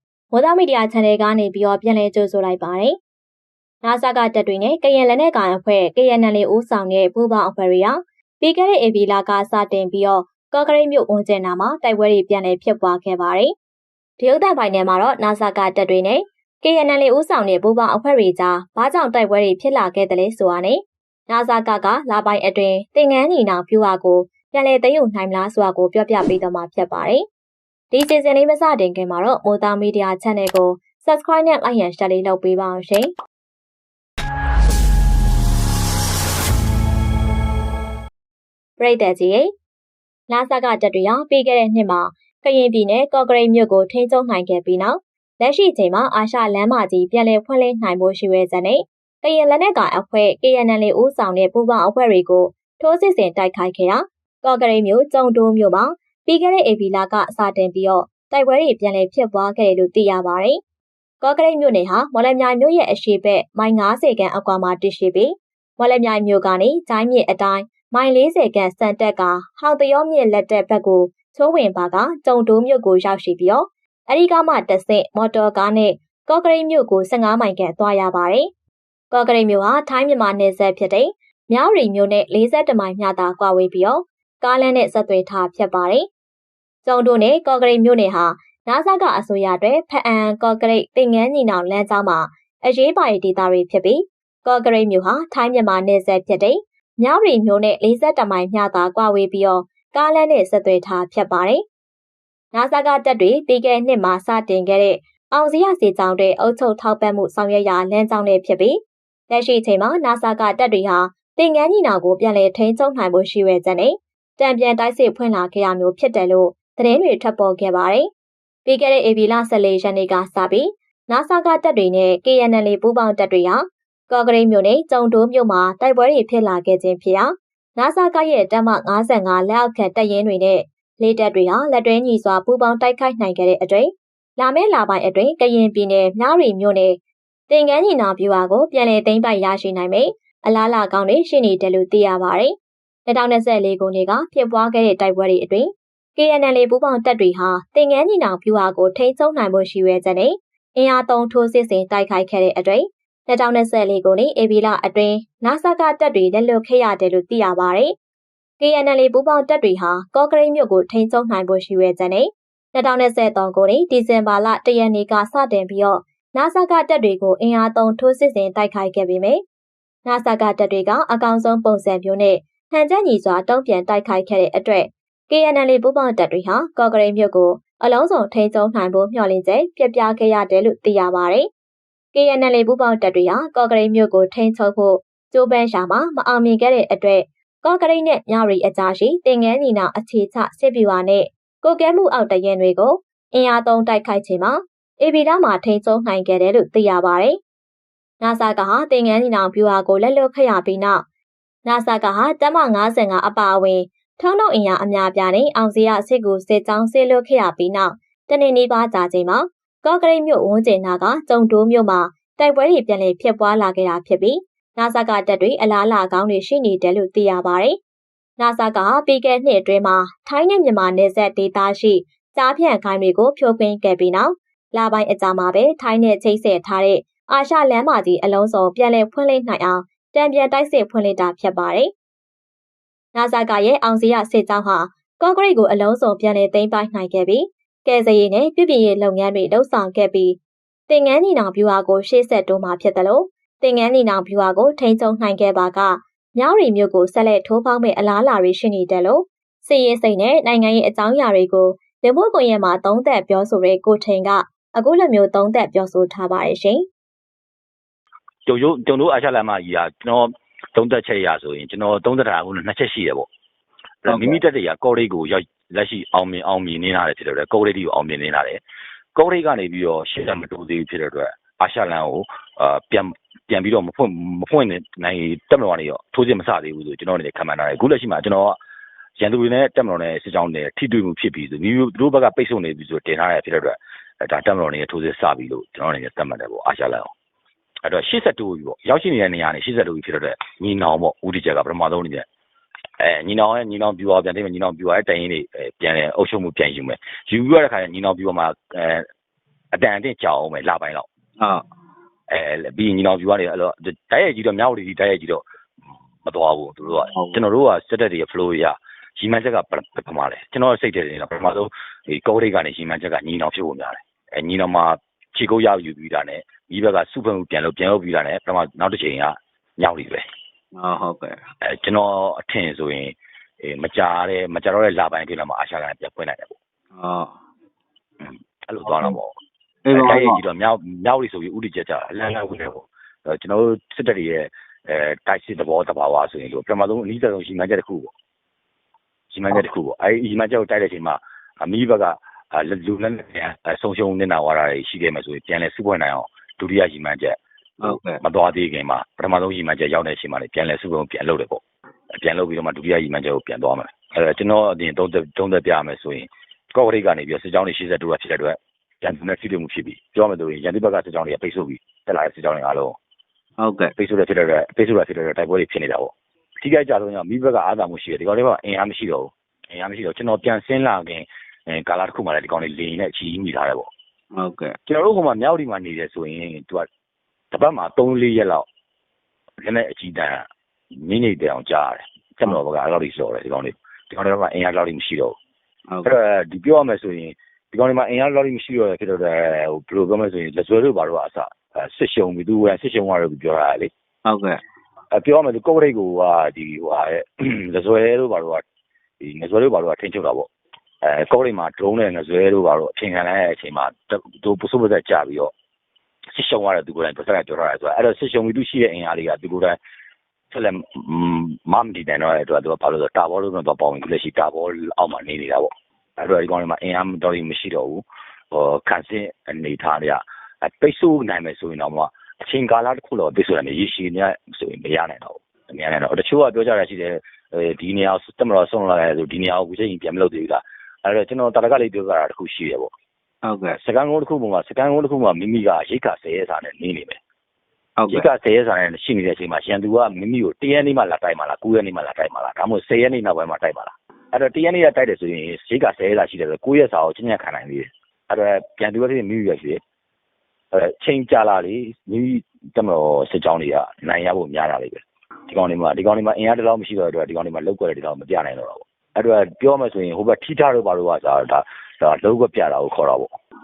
မိုးသားမီဒီယာ channel ကနေပြီးတော့ပြန်လည်ကြိုဆိုလိုက်ပါတယ်နာဆာကတပ်တွေနဲ့ကရင်လက်နက်ကိုင်အဖွဲ့ KNL ဦးဆောင်တဲ့ပူးပေါင်းအဖွဲ့တွေဟာပြီးခဲ့တဲ့ AB လကစတင်ပြီးတော့ကော့ကရိတ်မြို့ဝန်ကျင်နာမှာတိုက်ပွဲတွေပြန်လည်ဖြစ်ပွားခဲ့ပါတယ်ဒီဥဒ္ဒပိုင်းထဲမှာတော့နာဆာကတပ်တွေနဲ့ KNL ဦးဆောင်တဲ့ပူးပေါင်းအဖွဲ့တွေကြားဘာကြောင့်တိုက်ပွဲတွေဖြစ်လာခဲ့တယ်လဲဆိုတာနဲ့နာဆာကကလာပိုင်းအတွင်းတင်ငန်းညီနောင်ပြူဟာကိုပြန်လည်သိမ်းယူနိုင်မလားဆိုတာကိုပြောပြပေးတော့မှာဖြစ်ပါတယ် ဒီစီစဉ်လေးမစတင်ခင်မှာတော့မိုးသားမီဒီယာ channel ကို subscribe နဲ့ like and share လေးလုပ်ပေးပါအောင်ရှင်ပရိသတ်ကြီးလာစကတက်တွေဟာပြီးခဲ့တဲ့နှစ်မှာကရင်ပြည်နယ်ကော့ကရိတ်မြို့ကိုထိန်းချုပ်နိုင်ခဲ့ပြီးနောက်လက်ရှိချိန်မှာအာရှလမ်းမကြီးပြန်လည်ဖွင့်လှစ်နိုင်ဖို့ရှိရဲတဲ့နဲ့ကရင်လက်နက်ကိုင်အဖွဲ့ KNL ဦးဆောင်တဲ့ပူးပေါင်းအဖွဲ့တွေကိုထိုးစစ်ဆင်တိုက်ခိုက်ခဲ့တာကော့ကရိတ်မြို့ကျုံတိုးမြို့မှာ ပြီးခဲ့တဲ့ AB လကစတင်ပြီးတော့တိုက်ပွဲတွေပြန်လည်ဖြစ်ပွားခဲ့တယ်လို့သိရပါတယ်။ကော့ကရိတ်မြို့နယ်ဟာမော်လမြိုင်မြို့ရဲ့အရှေ့ဘက်မိုင်90ခန့်အကွာမှာတည်ရှိပြီးမော်လမြိုင်မြို့ကနေဂျိုင်းမြစ်အတိုင်းမိုင်40ခန့်စံတက်ကဟောင်တရောမြစ်လက်တက်ဘက်ကိုချိုးဝင်ပါကကျုံတိုးမြို့ကိုရောက်ရှိပြီးတော့အဲဒီကမှတဆင့်မော်တော်ကားနဲ့ကော့ကရိတ်မြို့ကို15မိုင်ခန့်သွားရပါတယ်။ကော့ကရိတ်မြို့ဟာထိုင်းမြန်မာနယ်စပ်ဖြစ်တဲ့မြောက်ရီမြို့နဲ့42မိုင်မြတာကွာဝေးပြီးတော့ ကားလမ်းနဲ့ဆက်သွယ်ထားဖြစ်ပါတယ်။ကျုံတို့နဲ့ကော့ကရိတ်မြို့နယ်ဟာနာဆာကအစိုးရအတွက်ဖအံကော့ကရိတ်တင်ငန်းညီနောင်လမ်းကြောင်းမှာအရေးပါတဲ့ဒေသတွေဖြစ်ပြီးကော့ကရိတ်မြို့ဟာထိုင်းမြန်မာနယ်စပ်ဖြစ်တဲ့မြောက်ရီမြို့နဲ့42မိုင်မြတာကွာဝေးပြီးတော့ကားလမ်းနဲ့ဆက်သွယ်ထားဖြစ်ပါတယ်။နာဆာကတပ်တွေပြီးခဲ့နှစ်မှာစတင်ခဲ့တဲ့အောင်စရစီကြောင်းတဲ့အုပ်ချုပ်ထောက်ပံ့မှုဆောင်ရွက်ရာလမ်းကြောင်းတွေဖြစ်ပြီးလက်ရှိချိန်မှာနာဆာကတပ်တွေဟာတင်ငန်းညီနောင်ကိုပြန်လည်ထိန်းချုပ်နိုင်ဖို့ရှိရတဲ့နဲ့ တံပြန်တိုက်စစ်ဖွင့်လာခဲ့ရမျိုးဖြစ်တယ်လို့သတင်းတွေထွက်ပေါ်ခဲ့ပါတယ်။ပြီးခဲ့တဲ့ AB လ14ရက်နေ့ကစပြီးနာဆာကတပ်တွေနဲ့ KNL ပူးပေါင်းတပ်တွေဟာကော့ကရိတ်မြို့နယ်ကျုံတိုးမြို့မှာတိုက်ပွဲတွေဖြစ်လာခဲ့ခြင်းဖြစ်ရာနာဆာကရဲ့တပ်မ55လက်အောက်ခံတပ်ရင်းတွေနဲ့လေးတပ်တွေဟာလက်တွဲညီစွာပူးပေါင်းတိုက်ခိုက်နိုင်ခဲ့တဲ့အတွက်လာမယ့်လပိုင်းအတွင်းကရင်ပြည်နယ်မြရီမြို့နယ်တင်ကန်းညီနာပြူဟာကိုပြန်လည်သိမ်းပိုက်ရရှိနိုင်မယ်အလားလာကောင်းတွေရှိနေတယ်လို့သိရပါတယ်။ 2024ခုနှစ်ကဖြစ်ပွားခဲ့တဲ့တိုက်ပွဲတွေအတွင်း KNL ပူးပေါင်းတပ်တွေဟာတင်ငန်းညီနောင်ပြူဟာကိုထိန်းချုပ်နိုင်ဖို့ရှိရဲတဲ့နဲ့အင်အားသုံးထိုးစစ်ဆင်တိုက်ခိုက်ခဲ့တဲ့အတွက်2024ခုနှစ်ဧပြီလအတွင်းနာဆာကတပ်တွေလက်လွတ်ခဲ့ရတယ်လို့သိရပါတယ်။ KNL ပူးပေါင်းတပ်တွေဟာကော့ကရိတ်မြို့ကိုထိန်းချုပ်နိုင်ဖို့ရှိရဲတဲ့နဲ့2023ခုနှစ်ဒီဇင်ဘာလ1ရက်နေ့ကစတင်ပြီးတော့နာဆာကတပ်တွေကိုအင်အားသုံးထိုးစစ်ဆင်တိုက်ခိုက်ခဲ့ပေမယ့်နာဆာကတပ်တွေကအကောင်ဆုံးပုံစံမျိုးနဲ့ ဟန်ချက်ညီစွာတုံ့ပြန်တိုက်ခိုက်ခဲ့တဲ့အတွက် KNL ပူးပေါင်းတပ်တွေဟာကော့ကရိတ်မြို့ကိုအလုံးစုံထိန်းချုပ်နိုင်ဖို့မျှော်လင့်ချက်ပြပြခဲ့ရတယ်လို့သိရပါတယ်။ KNL ပူးပေါင်းတပ်တွေဟာကော့ကရိတ်မြို့ကိုထိန်းချုပ်ဖို့ကြိုးပမ်းရှာမှာမအောင်မြင်ခဲ့တဲ့အတွက်ကော့ကရိတ်နဲ့မြရီအကြားရှိတင်ငန်းညီနာအခြေချစစ်ဗျူဟာနဲ့ကိုကဲမှုအောက်တရင်တွေကိုအင်အားသုံးတိုက်ခိုက်ခြင်းမှာအေဗီဒါမှာထိန်းချုပ်နိုင်ခဲ့တယ်လို့သိရပါတယ်။နာဆာကဟာတင်ငန်းညီနောင်ဗျူဟာကိုလက်လွတ်ခရပြီးနောက် နာဆာကဟာတမ55အပါအဝင်ထုံးတော့အင်အားအများပြားနဲ့အောင်စီရစစ်ကူစစ်ကြောင်းဆေးလွတ်ခဲ့ရပြီးနောက်တနေ့နီးပါးကြာချိန်မှာကော့ကရိတ်မြို့ဝန်းကျင်နာကကျုံတိုးမြို့မှာတိုက်ပွဲတွေပြန်လည်ဖြစ်ပွားလာခဲ့တာဖြစ်ပြီးနာဆာကတပ်တွေအလားအလာကောင်းတွေရှိနေတယ်လို့သိရပါတယ်။နာဆာကပြီးခဲ့နှစ်အတွင်းမှာထိုင်းနဲ့မြန်မာနယ်စပ်ဒေသရှိကြားဖြန့်ခိုင်းတွေကိုဖြိုခွင်းခဲ့ပြီးနောက်လပိုင်းအကြာမှာပဲထိုင်းနဲ့ချိတ်ဆက်ထားတဲ့အာရှလမ်းမကြီးအလုံးစုံပြန်လည်ဖွင့်လှစ်နိုင်အောင် တံပြန်တိုက်စစ်ဖွင့်လှစ်တာဖြစ်ပါတယ်။နာဆာကရဲ့အောင်စရစစ်ကြောင်းဟာကော့ဂရိတ်ကိုအလုံးစုံပြန်လည်သိမ်းပိုက်နိုင်ခဲ့ပြီးကယ်ဆယ်ရေးနဲ့ပြည်ပြည့်ရေးလုပ်ငန်းတွေလှုပ်ဆောင်ခဲ့ပြီးတင်ငန်းညီနောင်ဗျူဟာကိုရှေ့ဆက်တိုးမှာဖြစ်တယ်လို့တင်ငန်းညီနောင်ဗျူဟာကိုထိန်းချုပ်နိုင်ခဲ့ပါကမြောက်ရီမြို့ကိုဆက်လက်ထိုးဖောက်မဲ့အလားအလာတွေရှိနေတယ်လို့စီရေးစိတ်နဲ့နိုင်ငံရေးအကြောင်းအရာတွေကိုလူမှုကွန်ရက်မှာသုံးသပ်ပြောဆိုတဲ့ကိုထိန်ကအခုလိုမျိုးသုံးသပ်ပြောဆိုထားပါတယ်ရှင်။ ကျုံကျုံကျုံတို့အာရှလမ်းမကြီးကကျွန်တော်သုံးသပ်ချက်ရဆိုရင်ကျွန်တော်သုံးသပ်တာကနှစ်ချက်ရှိတယ်ပေါ့။မိမိတက်တွေကကော်ရိတ်ကိုရောက်လက်ရှိအောင်မြင်အောင်မြင်နေတာဖြစ်တဲ့အတွက်ကော်ရိတ်ကိုအောင်မြင်နေတာတယ်။ကော်ရိတ်ကနေပြီးတော့ရှေ့ကမတိုးသေးဘူးဖြစ်တဲ့အတွက်အာရှလမ်းကိုအာပြန်ပြန်ပြီးတော့မဖွင့်မဖွင့်နိုင်တက်မတော်ကနေတော့ထိုးစစ်မစသေးဘူးဆိုကျွန်တော်အနေနဲ့ခံမှန်းထားတယ်။အခုလက်ရှိမှာကျွန်တော်ကရန်သူတွေနဲ့တက်မတော်နဲ့စစ်ကြောင်းနဲ့ထိတွေ့မှုဖြစ်ပြီးဆိုမိမိတို့ဘက်ကပိတ်ဆို့နေပြီဆိုတင်ထားရဖြစ်တဲ့အတွက်ဒါတက်မတော်နဲ့ထိုးစစ်စပြီလို့ကျွန်တော်အနေနဲ့သတ်မှတ်တယ်ပေါ့အာရှလန်အောင် အဲ့တော့82ပြီပေါ့ရောက်ရှိနေတဲ့နေရာနဲ့82ပြီဖြစ်တဲ့အတွက်ညီနောင်ပေါ့ဦးဒီချက်ကပထမဆုံးအနေနဲ့အဲညီနောင်ရဲ့ညီနောင်ပြူအောင်ပြန်သိမယ်ညီနောင်ပြူရဲ့တိုင်ရင်တွေအဲပြန်လဲအုပ်ချုပ်မှုပြန်ယူမယ်ယူပြီးရတဲ့ခါကျညီနောင်ပြူမှာအဲအတန်အတင်းကြောက်အောင်မယ်လပိုင်းလောက်ဟုတ်အဲပြီးရင်ညီနောင်ပြူကနေအဲ့တော့တိုက်ရိုက်ကြီးတော့မြောက်ဝတီကြီးတိုက်ရိုက်ကြီးတော့မတော်ဘူးသူတို့ကကျွန်တော်တို့ကစက်တက်တွေ flow ရရီမန်းချက်ကပထမလဲကျွန်တော်စိတ်ထဲနေတော့ပထမဆုံးဒီကောရိတ်ကနေရီမန်းချက်ကညီနောင်ဖြစ်ဖို့များတယ်အဲညီနောင်မှာ ခြေကုပ်ရယူပြီးတာနဲ့ဒီဘက်ကစုဖက်မှုပြန်လို့ပြန်လုပ်ပြီးတာနဲ့ပထမနောက်တစ်ချိန်ကမြောက်လီပဲဟုတ်ဟုတ်ကဲ့အဲကျွန်တော်အထင်ဆိုရင်အဲမကြာတဲ့မကြာတော့တဲ့လပိုင်းအတွင်းမှာအာရှကန်ပြန်ဖွင့်နိုင်တယ်ပေါ့ဟုတ်အဲ့လိုသွားတော့ပေါ့အေးပါတိုက်ရိုက်ကြီးတော့မြောက်မြောက်လီဆိုပြီးဥတီချက်ကြအလန်းလန်းဝင်တယ်ပေါ့အဲကျွန်တော်တို့စစ်တပ်တွေရဲ့အဲတိုက်စစ်တဘောတဘာဝဆိုရင်လို့ပထမဆုံးအနည်းဆုံးရှိမှန်းချက်တစ်ခုပေါ့ရှိမှန်းချက်တစ်ခုပေါ့အဲဒီရှိမှန်းချက်ကိုတိုက်တဲ့အချိန်မှာအမီးဘက်က လူလက်နဲ့ဆုံရှုံနေတာဝါတာတွေရှိခဲ့မှဆိုရင်ပြန်လဲစုဖွဲ့နိုင်အောင်ဒုတိယရှိမှန်းချက်ဟုတ်ကဲ့မတော်သေးခင်မှာပထမဆုံးရီမန်းချက်ရောက်တဲ့အချိန်မှာလည်းပြန်လဲစုပုံပြန်လုပ်တယ်ပေါ့ပြန်လုပ်ပြီးတော့မှဒုတိယရီမန်းချက်ကိုပြန်သွားမယ်အဲကျွန်တော်အရင်သုံးသက်သုံးသက်ပြရမယ်ဆိုရင်ကော့ကရိတ်ကနေပြီးစစ်ကြောင်းတွေ80တိုးရဖြစ်တဲ့အတွက်ရန်သူနဲ့ထိတွေ့မှုဖြစ်ပြီးပြောမယ်ဆိုရင်ရန်သူဘက်ကစစ်ကြောင်းတွေကပိတ်ဆို့ပြီးတက်လာတဲ့စစ်ကြောင်းတွေအားလုံးဟုတ်ကဲ့ပိတ်ဆို့တဲ့ဖြစ်တဲ့အတွက်ပိတ်ဆို့တာဖြစ်တဲ့အတွက်တိုက်ပွဲတွေဖြစ်နေတာပေါ့ထိခိုက်ကြဆုံးကြောင့်မိဘကအားသာမှုရှိတယ်ဒီကောင်တွေကအင်အားမရှိတော့ဘူးအင်အားမရှိတော့ကျွန်တော်ပြန်ဆင်းလာခင် အဲကာလာတစ်ခုမှလည်းဒီကောင်တွေလေရင်နဲ့ချီးမိထားတယ်ပေါ့ဟုတ်ကဲ့ကျွန်တော်တို့ကမှမြောက်ဒီမှာနေတယ်ဆိုရင်သူကတစ်ပတ်မှာ3-4ရက်လောက်လည်းနဲ့အကြီးတန်းမိနေတယ်အောင်ကြားရတယ်။ကျွန်တော်ဘက်ကအဲ့လောက်ကြီးစော်တယ်ဒီကောင်လေးဒီကောင်တွေကအင်အားလောက်ကြီးမရှိတော့ဟုတ်ဘူး။အဲ့ကဲ့တော့ဒီပြောရမယ်ဆိုရင်ဒီကောင်တွေမှာအင်အားလောက်ကြီးမရှိတော့တဲ့ဖြစ်တော့ဟိုဘယ်လိုပြောမလဲဆိုရင်လက်စွဲတို့ဘာလို့အဆစစ်ရှုံပြီးသူကစစ်ရှုံရတယ်ပြောတာလေဟုတ်ကဲ့အပြောရမယ်ဒီကော့ရိတ်ကိုကဒီဟိုဟာလက်စွဲတို့ဘာလို့ကဒီငစွဲတို့ဘာလို့ကထင်းချုပ်တာပေါ့ အဲကော့ရိတ်မှာ drone နဲ့ငစွဲတို့ဘာလို့အချိန်ခံလိုက်တဲ့အချိန်မှာသူပစုပစက်ကြပြီးတော့စစ်ရှုံရတယ်သူကိုယ်တိုင်ပတ်သက်ပြောထားတယ်ဆိုတော့အဲ့တော့စစ်ရှုံပြီးသူရှိတဲ့အင်အားတွေကသူကိုယ်တိုင်ဆက်လက်မမ်ဒီတန်တော့အဲ့တော့သူကဘာလို့လဲဆိုတော့တာဘောလို့တော့ပေါင်းပြီးလက်ရှိတာဘောအောက်မှာနေနေတာပေါ့အဲ့တော့ဒီကောင်တွေမှာအင်အားမတော်ရင်မရှိတော့ဘူးဟိုကန်စင်အနေထားတွေကပိတ်ဆို့နိုင်မယ်ဆိုရင်တော့အချိန်ကာလတစ်ခုတော့ပိတ်ဆို့နိုင်တယ်ရေရှည်ညဆိုရင်မရနိုင်တော့ဘူးမရနိုင်တော့တချို့ကပြောကြတာရှိတယ်ဒီနေရာတက်မတော်ဆုံးလာတယ်ဆိုဒီနေရာကိုခုချိန်ပြန်မလုပ်သေးဘူးလား အဲ့တော့ကျွန်တော်တာရကလေးပြောကြတာတစ်ခုရှိတယ်ပေါ့ဟုတ်ကဲ့စကန်ကုန်းတစ်ခုပေါ်မှာစကန်ကုန်းတစ်ခုမှာမိမိကရိတ်ခါဆဲရဲစာနဲ့နေနေမယ်ဟုတ်ရိတ်ကဲ့ခါဆဲရဲစာနဲ့ရှိနေတဲ့အချိန်မှာရန်သူကမိမိကိုတရက်နေ့မှလာတိုက်မှာလား9ရက်နေ့မှလာတိုက်မှာလားဒါမှမဟုတ်10ရက်နေ့နောက်ပိုင်းမှာတိုက်မှာလားအဲ့တော့တရက်နေ့ကတိုက်တယ်ဆိုရင်ရိတ်ခါဆဲရဲစာရှိတယ်ဆို9ရက်စာကိုချင်းညက်ခံနိုင်သေးတယ်အဲ့တော့ပြန်သူကဖြစ်မိမိရရှိတယ်အဲ့ချိန်ကြာလာလေမိမိတမတော်စစ်ကြောင်းတွေကနိုင်ရဖို့များလာလိမ့်မယ်ဒီကောင်တွေမှာဒီကောင်တွေမှာအင်အားတလောက်မရှိတော့တဲ့အတွက်ဒီကောင်တွေမှာလောက်ွက်တယ်ဒီကောင်မပြနိုင်တော့ဘူး အဲ့တော့ပြောမှဆိုရင်ဟိုဘက်ထိထားတော့ဘာလို့ကဒါဒါလောက်ွက်ပြတာကိုခေါ်တာပေါ့